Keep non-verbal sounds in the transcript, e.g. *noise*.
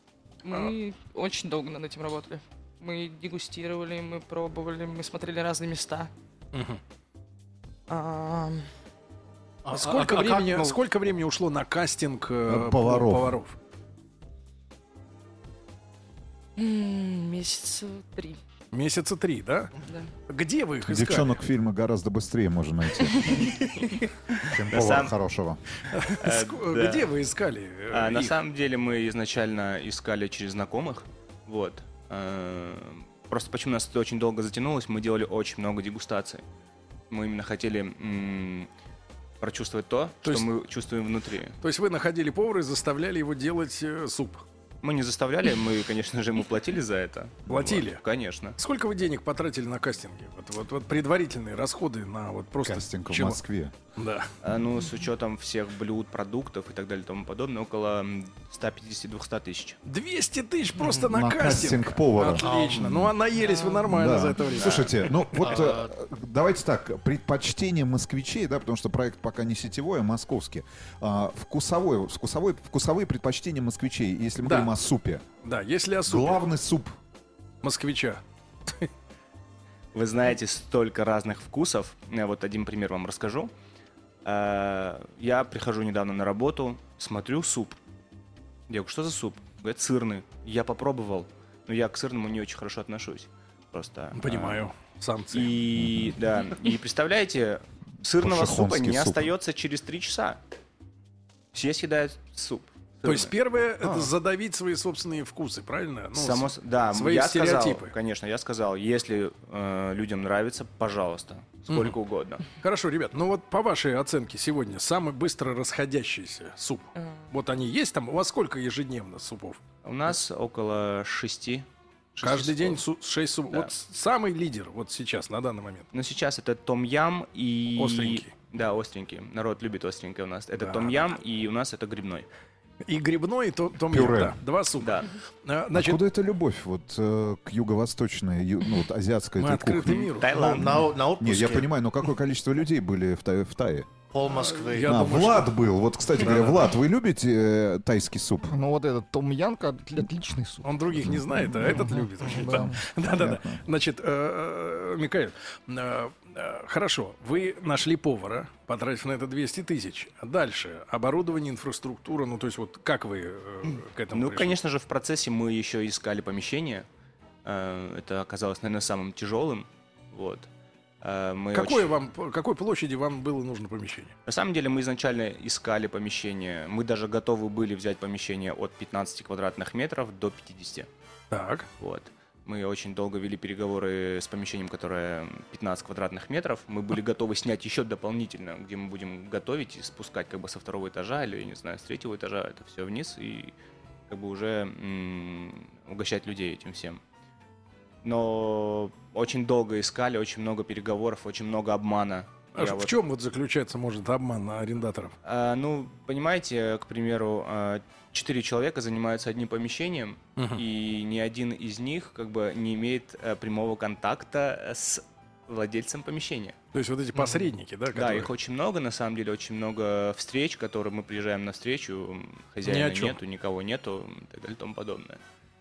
Мы А. очень долго над этим работали. Мы дегустировали, мы пробовали, мы смотрели разные места. Мгм. А, А- А а- сколько, а как, времени, ну, сколько времени ушло на кастинг э, Э, поваров. поваров? м, Месяца три. Месяца три, да? Да. Где вы их искали? Девчонок фильма гораздо быстрее можно найти. Чем На повара самом- хорошего. Э, Ск- да. Где вы искали? э, А, на их? самом деле мы изначально искали через знакомых. Вот. Э, Просто почему нас это очень долго затянулось, мы делали очень много дегустаций. Мы именно хотели м, прочувствовать то, То что есть- мы чувствуем внутри. То есть вы находили повара и заставляли его делать э, суп. Мы не заставляли, мы, конечно же, ему платили за это. Платили? Вот, конечно. Сколько вы денег потратили на кастинги? Вот, вот, вот предварительные расходы на вот просто... Кастинг в чего? Москве. Да. А, Ну, с учетом всех блюд, продуктов и так далее и тому подобное, около м, 150-200 тысяч. 200 тысяч просто на, На кастинг. кастинг повара. Отлично. Ну, а наелись вы нормально Да. за это время. Слушайте, *laughs* ну вот А. э, давайте так, предпочтение москвичей, да, потому что проект пока не сетевой, а московский. А, Вкусовой, вкусовой, вкусовые предпочтения москвичей, если мы Да. говорим о супе. Да, если о супе Главный суп. москвича. Вы знаете столько разных вкусов. Я вот один пример вам расскажу. Э, Я прихожу недавно на работу, смотрю суп. Я говорю, что за суп? Говорит, сырный. Я попробовал, но я к сырному не очень хорошо отношусь. Просто. э, Понимаю. А. Самцы. И да, и представляете, сырного супа Пошехонский не суп. остается через три часа. Все съедают суп. То есть сырный. первое это задавить свои собственные вкусы, правильно? Ну, А. Само, с- с- да, свои я стереотипы. сказал, конечно, я сказал, если э, людям нравится, пожалуйста, сколько угодно. Хорошо, ребят, ну вот по вашей оценке сегодня самый быстро расходящийся суп. А, Вот они есть там. У вас сколько ежедневно супов? У нас около шести. шести Каждый слов. день су- шесть супов. Да. Вот с- самый лидер вот сейчас, на данный момент. Но сейчас это том ям и Остренький. Да, остренький. Народ любит остренькое у нас. Это Да, том да, ям и у нас это грибной. И грибной, и то, том ям, Пюре. да. Два супа. Да. А, Значит, Откуда эта любовь вот э, к юго-восточной, ю- ну вот азиатской мы этой открыты кухне? миру. Ну, Таиланд. на, на Не, отпуске я понимаю, но какое количество людей были в, Та- в Тае? пол Москвы. Я а, думаю, Влад был. Вот, кстати говоря, Влад, вы любите э, тайский суп? Ну вот этот Том Янка отличный суп. Он других не знает, а этот любит. очень. *laughs* Да, да, да. Значит, э, э, Михаил, э, э, хорошо, вы нашли повара, потратив на это 200 тысяч. Дальше оборудование, инфраструктура, ну то есть вот как вы э, к этому Ну, пришли? конечно же, в процессе мы еще искали помещение. Э, Это оказалось, наверное, самым тяжелым. Вот. Э, Э, мы Какое очень- вам, по какой площади вам было нужно помещение? На самом деле мы изначально искали помещение. Мы даже готовы были взять помещение от 15 квадратных метров до 50. Так. Вот. Мы очень долго вели переговоры с помещением, которое 15 квадратных метров. Мы были готовы снять еще дополнительно, где мы будем готовить и спускать как бы со второго этажа или, я не знаю, с третьего этажа это все вниз и как бы уже м, угощать людей этим всем. Но очень долго искали, очень много переговоров, очень много обмана. А Я в вот- чем вот заключается, может, обман арендаторов? а, ну, понимаете, к примеру, а, четыре человека занимаются одним помещением, Мгм. и ни один из них как бы не имеет э, прямого контакта с владельцем помещения. То есть вот эти посредники, да? Да, которые- их очень много, на самом деле, очень много встреч, которые мы приезжаем на встречу, м, хозяина Ни о чем. нету, никого нету, м, и так далее, и тому подобное.